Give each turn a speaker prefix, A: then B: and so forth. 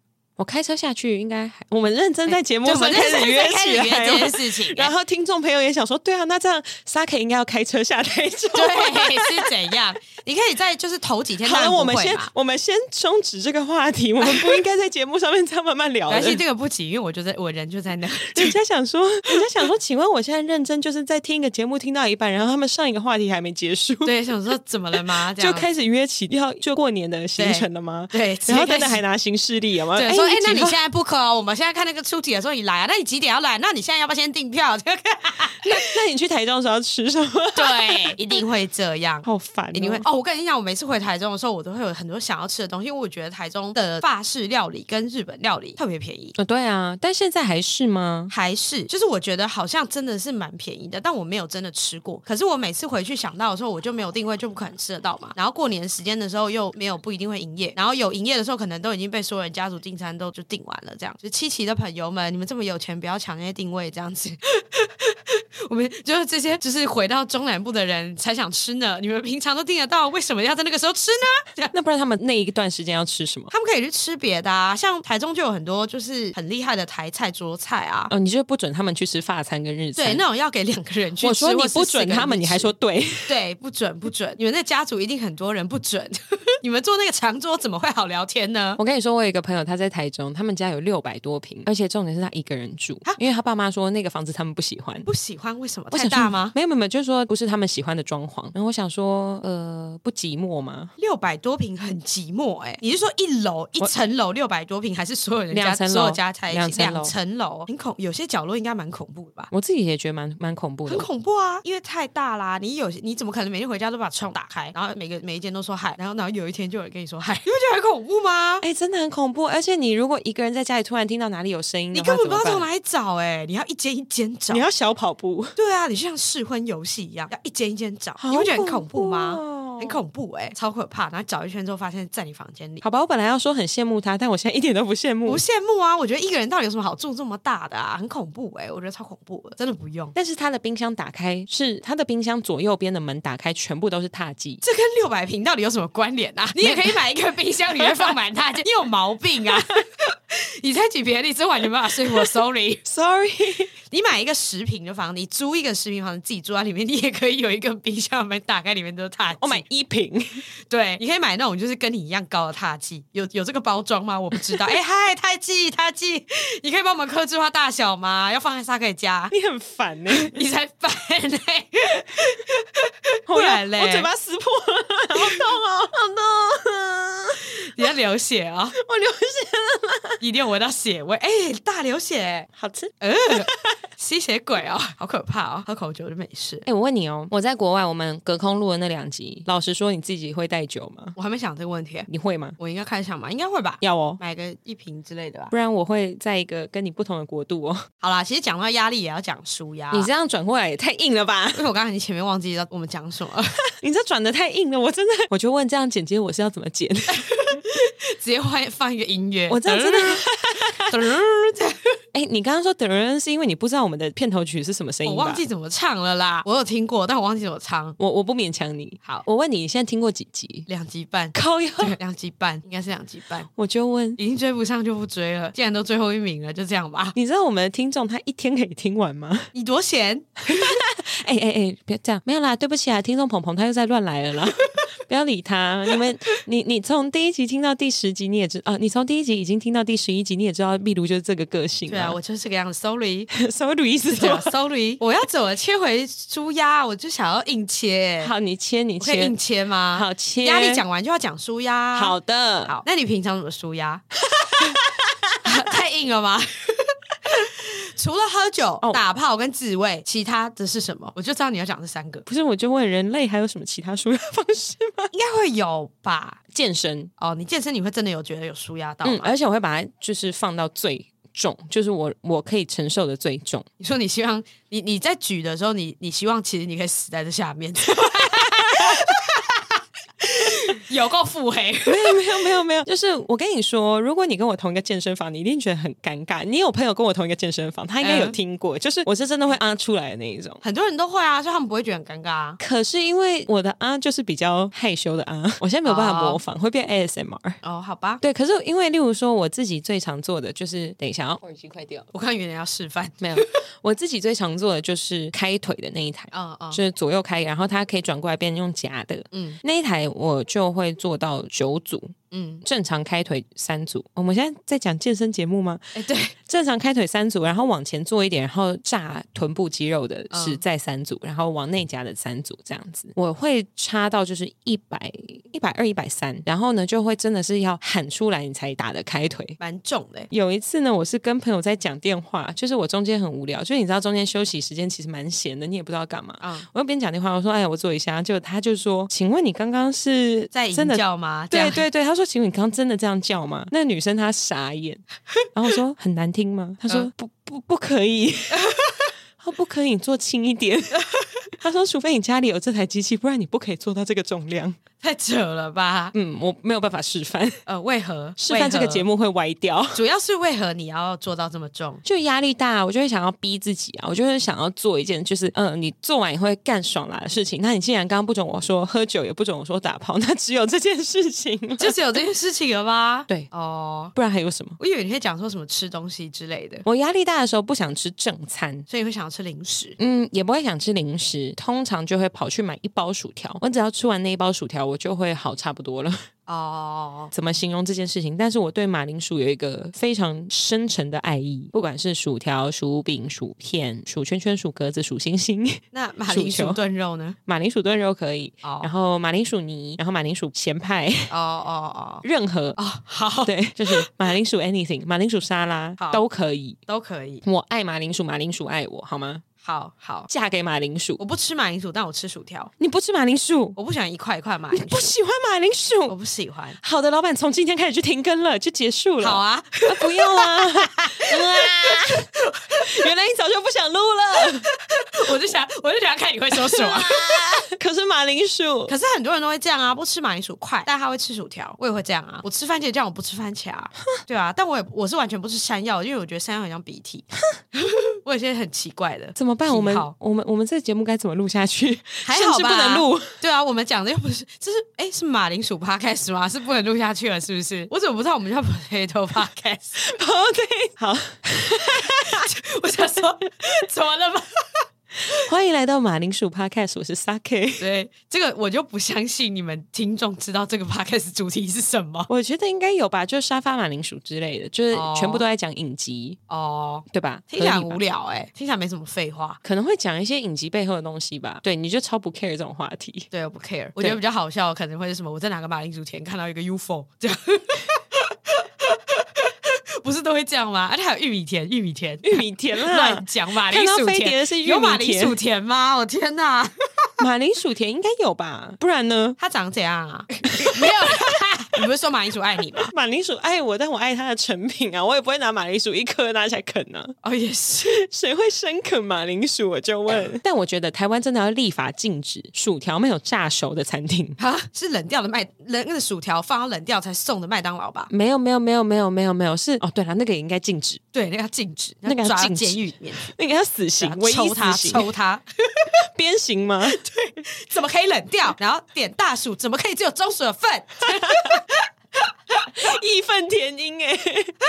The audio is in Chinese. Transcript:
A: 我开车下去应该还……我们认真在节目
B: 就
A: 上
B: 反正
A: 开始约
B: 开始
A: 起
B: 约这
A: 来
B: 件
A: 了。
B: 事情。
A: 然后 听众朋友也想说，对啊，那这样 Saki 应该要开车下台中。
B: 对，是怎样？你可以在就是头几天
A: 好
B: 当
A: 了，
B: 然不
A: 我们
B: 会
A: 先
B: 嘛
A: 我们先终止这个话题，我们不应该在节目上面再慢慢 聊了
B: 而。且这个不急，因为我就在我人就在 那。
A: 人家想说，人家想说，请问我现在认真就是在听一个节目听到一半，然后他们上一个话题还没结束，
B: 对，想说怎么了吗？这
A: 就
B: 样
A: 开始约起要就过年的行程了吗？
B: 对，
A: 然后
B: 直
A: 真
B: 接开
A: 的
B: 始
A: 还拿新势力有啊吗？
B: 对说，哎、
A: 几
B: 那你
A: 号
B: 现在不可哦，我们现在看那个出题的时候你来啊，那你几点要来？那你现在要不要先订票？ 这个
A: 那那你去台中的时候要吃什么？
B: 对，一定会这 样。
A: 好烦、哦，
B: 一定会哦！我跟你讲，我每次回台中的时候，我都会有很多想要吃的东西，因为我觉得台中的法式料理跟日本料理特别便宜。
A: 哦，对啊，但现在还是吗？
B: 还是就是我觉得好像真的是蛮便宜的，但我没有真的吃过。可是我每次回去想到的时候，我就没有定位，就不可能吃得到嘛。然后过年时间的时候又没有不一定会营业，然后有营业的时候可能都已经被所有人家族订餐都就订完了，这样。就七期的朋友们，你们这么有钱，不要抢那些定位，这样子。 我们就是这些，就是回到中南部的人才想吃呢。你们平常都订得到，为什么要在那个时候吃呢？
A: 那不然他们那一段时间要吃什么？
B: 他们可以去吃别的啊，像台中就有很多就是很厉害的台菜、桌菜啊。
A: 哦，你就不准他们去吃法餐跟日餐？
B: 对，那种要给两个人去吃。
A: 我说
B: 或
A: 你
B: 是
A: 不
B: 四个
A: 准他们，
B: 人
A: 你
B: 去
A: 还说对？
B: 对，不准不准。你们那家族一定很多人不准， 你们坐那个长桌怎么会好聊天呢？
A: 我跟你说，我有一个朋友，他在台中，他们家有六百多平，而且重点是他一个人住
B: 啊，
A: 因为他爸妈说那个房子他们不喜欢。
B: 不喜欢为什么？
A: 我
B: 太
A: 想说
B: 大吗？？
A: 没有没有没有，就是说不是他们喜欢的装潢。然后我想说，呃，不寂寞吗？
B: 六百多平很寂寞哎、你是说一楼一层楼六百多平，还是所有人家
A: 两层楼
B: 所有家在一
A: 两
B: 起
A: 层楼
B: 两层楼？很恐，有些角落应该蛮恐怖的吧？
A: 我自己也觉得蛮蛮恐怖的
B: 很。恐怖啊，因为太大啦。你有你怎么可能每天回家都把窗打开，然后每个每一间都说嗨，然后然后有一天就有人跟你说嗨，你不觉得很恐怖吗？
A: 哎、真的很恐怖。而且你如果一个人在家里突然听到哪里有声音
B: 你
A: 的
B: 根
A: 话，
B: 本不知道
A: 怎么
B: 从
A: 办
B: 哪里找哎、你要一间一间找
A: 你。要小跑步，
B: 对啊，你就像试婚游戏一样，要一间一间找，你不觉得很恐怖吗？
A: 哦
B: 很恐怖哎、超可怕！然后找一圈之后，发现在你房间 里，
A: 好吧，我本来要说很羡慕他，但我现在一点都不羡慕
B: 不。羡慕啊！我觉得一个人到底有什么好住这么大的啊？很恐怖哎、我觉得超恐怖的，真的不用。
A: 但是他的冰箱打开是他的冰箱左右边的门打开，全部都是踏迹。
B: 这跟六百平到底有什么关联啊？你也可以买一个冰箱，里面放 满它，你有毛病啊！你在举别的例子，完全没办法说服我。Sorry，
A: Sorry，
B: 你买一个十平的房子，你租一个十平房子自己住在里面，你也可以有一个冰箱门打开，里面都是它。
A: 我买 Oh 一瓶。
B: 对，你可以买那种就是跟你一样高的踏剂，有有这个包装吗？我不知道。哎、 嗨，踏剂踏剂，你可以帮我们克制化大小吗？要放在沙克家，
A: 你很烦欸呢、
B: 你才烦嘞、
A: 不
B: 然嘞
A: 我嘴巴撕破了，好痛 哦，好痛啊、
B: 你要流血啊、
A: 我流血了，
B: 一定有闻到血味，哎、大流血，
A: 好吃。
B: 呃，吸血鬼哦，好可怕哦，喝口酒就没事。
A: 哎、我问你哦，我在国外，我们隔空录的那两集，老实说，你自己会带酒吗？
B: 我还没想这个问题，
A: 你会吗？
B: 我应该开想吧，应该会吧，
A: 要哦，
B: 买个一瓶之类的吧
A: 不。然我会在一个跟你不同的国度哦。
B: 好啦，其实讲到压力也要讲舒压啊，
A: 你这样转过来也太硬了吧？
B: 因为我刚才你前面忘记要我们讲什么了，
A: 你这转的太硬了，我真的，我就问这样剪接我是要怎么剪？
B: 哎直接换放一个音乐，
A: 我这样真的，
B: 噔儿这样
A: 哎、你刚刚说等人是因为你不知道我们的片头曲是什么声音
B: 我
A: 吧？
B: 忘记怎么唱了啦，我有听过，但我忘记怎么唱。
A: 我我不勉强你。
B: 好
A: 我问你，你现在听过几集？，
B: 两集半
A: 靠腰，
B: 对，两集半应该是两集半，
A: 我就问
B: 已经追不上就不追了。既然都最后一名了，就这样吧。
A: 你知道我们的听众他一天可以听完吗？
B: 你多闲，
A: 哎哎哎，不要这样，没有啦，对不起啊，听众鹏鹏他又在乱来了啦， 不要理他。你们，你你从第一集听到第十集，你也知啊，你从第一集已经听到第十一集，你也知道壁炉就是这个个性、
B: 对啊，我就是这个样子。Sorry，
A: 我 sorry 是什
B: 对啊
A: 么？
B: ，Sorry，我要怎么切回舒压？我就想要硬切，
A: 好，你切你
B: 我可以
A: 切
B: 硬，切吗？
A: 好切，
B: 压力讲完就要讲舒压。
A: 好的，
B: 好，那你平常怎么舒 压？太硬了 吗？除了喝酒、
A: 哦
B: 打炮跟自慰，其他的是什么？我就知道你要讲这三个，
A: 不是我就问人类还有什么其他舒压 方式吗？
B: 应该会有吧？
A: 健身，
B: 哦，你健身你会真的有觉得有舒压到吗？
A: 嗯，而且我会把它就是放到最重，就是我我可以承受的最重。
B: 你说你希望你你在举的时候，你你希望其实你可以死在这下面。 有够腹黑。
A: 没有没有没有没有， 就是我跟你说，如果你跟我同一个健身房，你一定觉得很尴尬。你有朋友跟我同一个健身房，他应该有
B: 嗯
A: 听过，就是我是真的会啊出来的那一种。
B: 很多人都会啊，所以他们不会觉得很尴尬啊。
A: 可是因为我的啊就是比较害羞的 啊，我现在没有办法模仿，会变 ASMR。
B: 哦，好吧，
A: 对，可是因为例如说我自己最常做的就是，等一下哦，我已经快掉了，
B: 我看原来要示范。
A: 没有，我自己最常做的就是开腿的那一台，
B: 嗯嗯，
A: 就是左右开，然后它可以转过来变用夹的，
B: 嗯
A: 那一台我就会做到九组，
B: 嗯，
A: 正常开腿三组。我们现在在讲健身节目吗？
B: 哎、对，
A: 正常开腿三组，然后往前做一点，然后炸臀部肌肉的是
B: 嗯
A: 再三组，然后往内夹的三组这样子。我会插到就是一百、一百二、一百三，然后呢就会真的是要喊出来你才打得开腿。
B: 蛮重的欸、
A: 有一次呢，我是跟朋友在讲电话，就是我中间很无聊，就是你知道中间休息时间其实蛮闲的，你也不知道干嘛。
B: 嗯
A: 我就边讲电话，我说：“哎呀，我坐一下。”就他就说：“请问你刚刚是
B: 在
A: 真
B: 营
A: 的
B: 教吗？这
A: 对
B: 样，
A: 对对，他说：“请问你刚刚真的这样叫吗？”那个女生她傻 眼，然后我说：“很难听吗？”她说：“
B: 嗯
A: 不不不可 以，她说不可以，你做轻一 点。”她说：“除非你家里有这台机器，不然你不可以做到这个重量。
B: 太扯了吧”？
A: 嗯，我没有办法示 范，
B: 呃，为何
A: 示范这个节
B: 目，
A: 目会歪掉。
B: 主要是为何你要做到这么重？
A: 就压力大，我就会想要逼自己啊，我就会想要做一件就是嗯，你做完也会干爽啦的事情。那你既然刚刚不准我说喝酒，也不准我说打炮，那只有这件事情了，
B: 就是有这件事情了吗？
A: 对
B: 哦，
A: 不然还有什么？
B: 我以为你会讲说什么吃东西之类的，
A: 我压力大的时候不想吃正餐，
B: 所以你会想要吃零食。
A: 嗯，也不会想吃零食，通常就会跑去买一包薯条。我只要吃完那一包薯条，我就会好差不多了。
B: 哦，
A: 怎么形容这件事情？但是我对马铃薯有一个非常深沉的爱意，不管是薯条、薯饼、薯片、薯圈圈、薯格子、薯星星，
B: 那马铃
A: 薯
B: 薯
A: 球
B: 炖肉呢？
A: 马铃薯炖肉可以，
B: 哦
A: 然后马铃薯泥，然后马铃薯咸派，
B: 哦哦
A: 任何。
B: 哦哦，好，
A: 对，就是马铃薯 anything，马铃薯沙拉
B: 好
A: 都可以。
B: 都可以，
A: 我爱马铃薯，马铃薯爱我，好吗？
B: 好好。
A: 嫁给马铃薯，
B: 我不吃马铃薯，但我吃薯条。
A: 你不吃马铃薯，
B: 我不喜欢一块一块马
A: 你
B: 铃薯
A: 不，喜欢马铃薯，
B: 我不喜欢。
A: 好的，老板，从今天开始就停更了，就结束了。
B: 好，啊，
A: 不用啊！ 哇，原来你早就不想录 了。
B: 我就想，我就想看你会说什 么。
A: 可是马铃薯
B: 可是很多人都会这样啊，不吃马铃薯块，但他会吃薯条。我也会这样啊，我吃番茄酱，我不吃番茄啊。对啊，但我也我是完全不吃山药，因为我觉得山药很像鼻涕。我有些很奇怪的，
A: 怎么办？我们
B: 喜好
A: 我们我们这节目该怎么录下去？
B: 还
A: 甚
B: 好
A: 至
B: 吧？
A: 不能。录。
B: 对啊，我们讲的又不是，这是哎、是马铃薯 podcast 吗？是不能录下去了，是不是？我怎么不知道我们叫 potato podcast？
A: 好对，好，
B: 我想说，怎么了吗？
A: 欢迎来到马铃薯 Podcast，我是 Sake。
B: 对，这个我就不相信你们听众知道这个 podcast 主题是什么
A: 我觉得应该有吧，就是沙发马铃薯之类的，就是
B: 哦
A: 全部都在讲影集，
B: 哦。
A: 对吧？
B: 听起来
A: 合理
B: 很
A: 吧
B: 无聊哎、听起来没什么废话。
A: 可能会讲一些影集背后的东西吧。对，你就超不 care 这种话题。
B: 对，我不 care。我觉得比较好笑，可能会是什么？我在哪个马铃薯田看到一个 UFO，这样， 不是都会这样吗？而啊且还有玉米田，玉米 田，
A: 玉米甜 啦
B: 乱，讲马铃
A: 看
B: 薯
A: 到飞碟
B: 田
A: 的是玉米
B: 有马铃
A: 田
B: 薯田吗？我天 哪，
A: 马铃薯甜应该有吧？不然呢？
B: 它长怎样啊？ 没有，你不是说马铃薯爱你吗？
A: 马铃薯爱我，但我爱它的成品啊，我也不会拿马铃薯一颗拿起来啃啊，
B: 哦，也是，
A: 谁会生啃马铃薯？我就问。 但我觉得台湾真的要立法禁止薯条没有炸熟的餐厅。
B: 啊，是冷掉的麦冷那个薯条放到冷掉才送的麦当劳吧？
A: 没有没有没有没有没有没有是哦，对了，那个也应该禁止，
B: 对，那个要禁止，
A: 那个要
B: 抓到
A: 禁止
B: 监狱里面去，
A: 那个要死刑
B: 然，后
A: 唯一
B: 抽他，
A: 死刑，
B: 抽他，
A: 鞭刑吗？
B: 怎么可以冷掉？然后点大薯，怎么可以只有中薯的份？
A: 义愤填膺哎， 我